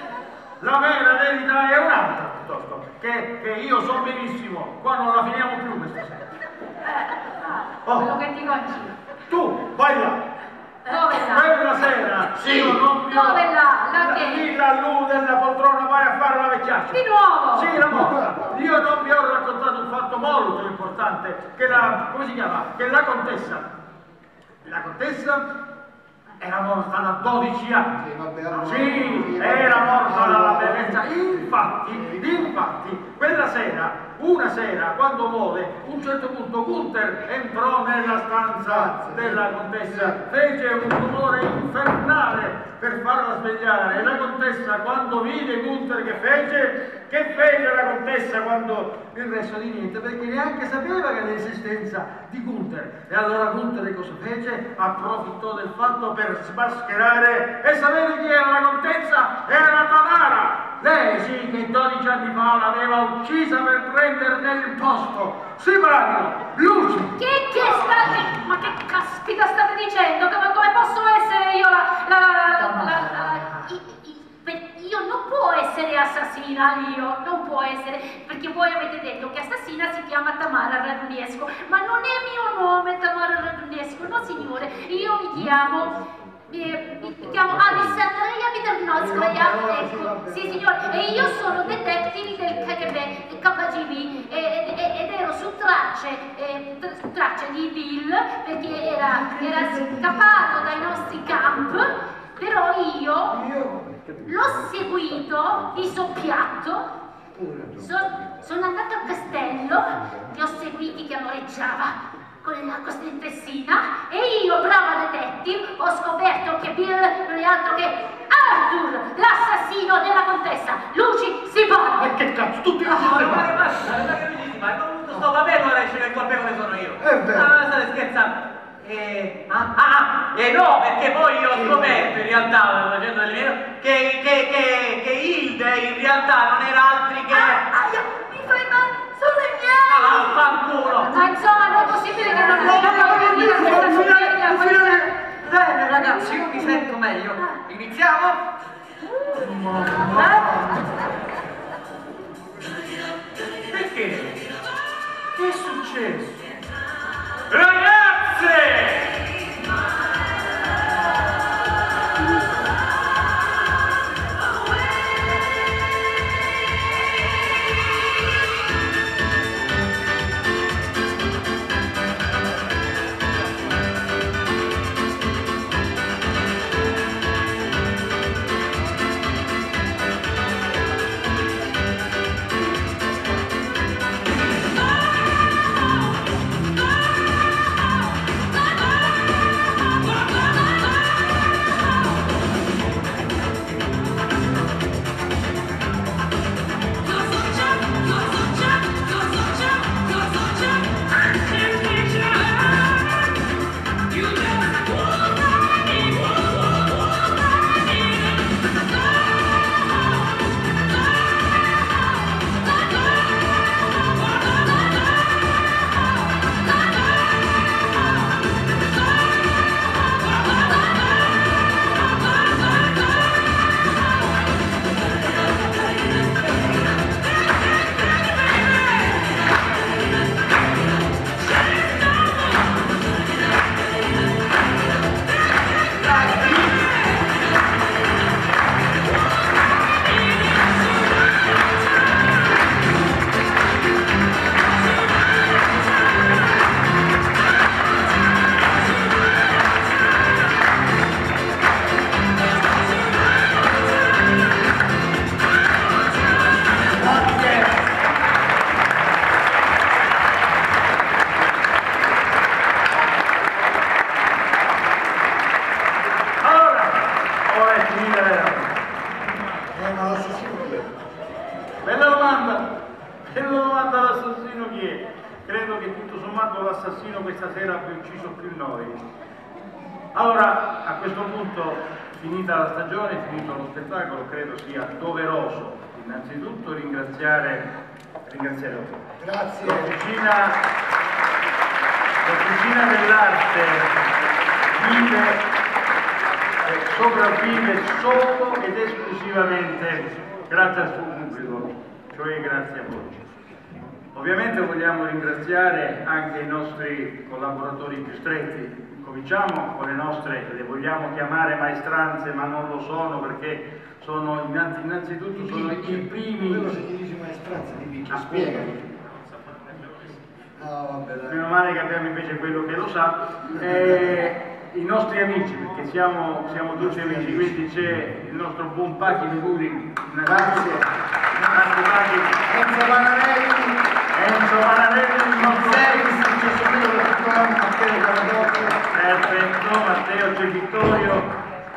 La vera verità è un'altra, piuttosto, che, che io so benissimo, qua non la finiamo più questa sera. Eh, Oh. quello che dico anch'io. Vai là, Dove sta? quella sera, Sì. io non vi ho... Dove là? La che? Lì lallù della poltrona vai a fare la vecchiaccia. Di nuovo? Sì, la morta. Io non vi ho raccontato un fatto molto importante, che la, come si chiama? Che la contessa, la contessa era morta da 12 anni. Sì, vabbè, allora- Sì, era morta dalla bellezza. Infatti, infatti, quella sera, una sera, quando muore, a un certo punto Gunther entrò nella stanza della contessa, fece un rumore infernale per farla svegliare. E la contessa, quando vide Gunther che fece, che fece la contessa quando il resto di niente, perché neanche sapeva che l'esistenza di Gunther. E allora Gunther cosa fece? Approfittò del fatto per smascherare. E sapete chi era la contessa? Era Tamara! Lei sì che 12 anni fa l'aveva uccisa per prenderne il posto. Sipario, Luci, Che, che state... Ma che caspita state dicendo? Come, come posso essere io la... la, la, la, i- i- io non può essere assassina, io, non può essere, perché voi avete detto che assassina si chiama Tamara Radunesco, ma non è mio nome Tamara Radunesco, no signore, io mi chiamo... chiamo Alessandria Miternoskaya, ecco, sì signore, e io sono detective del KGB, del KGB, ed ero su tracce, eh, tracce di Bill, perché era, era scappato dai nostri camp, però io Io, l'ho seguito di soppiatto, so- sono andato al castello, li ho seguiti che amoreggiava con la contessina e io, brava detective, ho scoperto che Bill non è altro che Arthur, l'assassino della contessa. Luci, si ma che cazzo, tutti No, ma basta, ma che mi dici? Ma non sto va bene ora esce il colpevole sono è vero. Ah, state scherzando. Eh, ah, ah, eh no, perché poi io ho scoperto in realtà, facendo delle mie, che, che, che, che Hilde in realtà non era altri che... Ah, aia, mi fai male, sono i Ah, miei! fanculo! Ma insomma, non è possibile che non No, no, no, riusciamo a capire questa no, questa... Bene ragazzi, io mi sento meglio. Iniziamo? Eh? Perché? Che è successo? Domanda, bella domanda l'assassino chi è? Credo che tutto sommato l'assassino questa sera abbia ucciso più noi. Allora, a questo punto, finita la stagione, finito lo spettacolo, credo sia doveroso innanzitutto ringraziare, ringraziare Grazie. l'officina, l'officina dell'arte vive e sopravvive solo ed esclusivamente grazie al suo pubblico, cioè grazie a voi. Ovviamente vogliamo ringraziare anche i nostri collaboratori più stretti. Cominciamo con le nostre, le vogliamo chiamare maestranze, ma non lo sono perché sono innanzi- innanzitutto sono i primi. Quello se gli dici maestranza di Vicky, Appunto. spiegami. No. Meno male che abbiamo invece quello che lo sa. Eh, I nostri amici, perché siamo, siamo tutti amici, quindi c'è il nostro buon Pachi Liguri. Grazie. Grazie Pachi. Enzo Vanarelli, Enzo Mananelli, il nostro service Matteo. Perfetto, Matteo c'è Vittorio,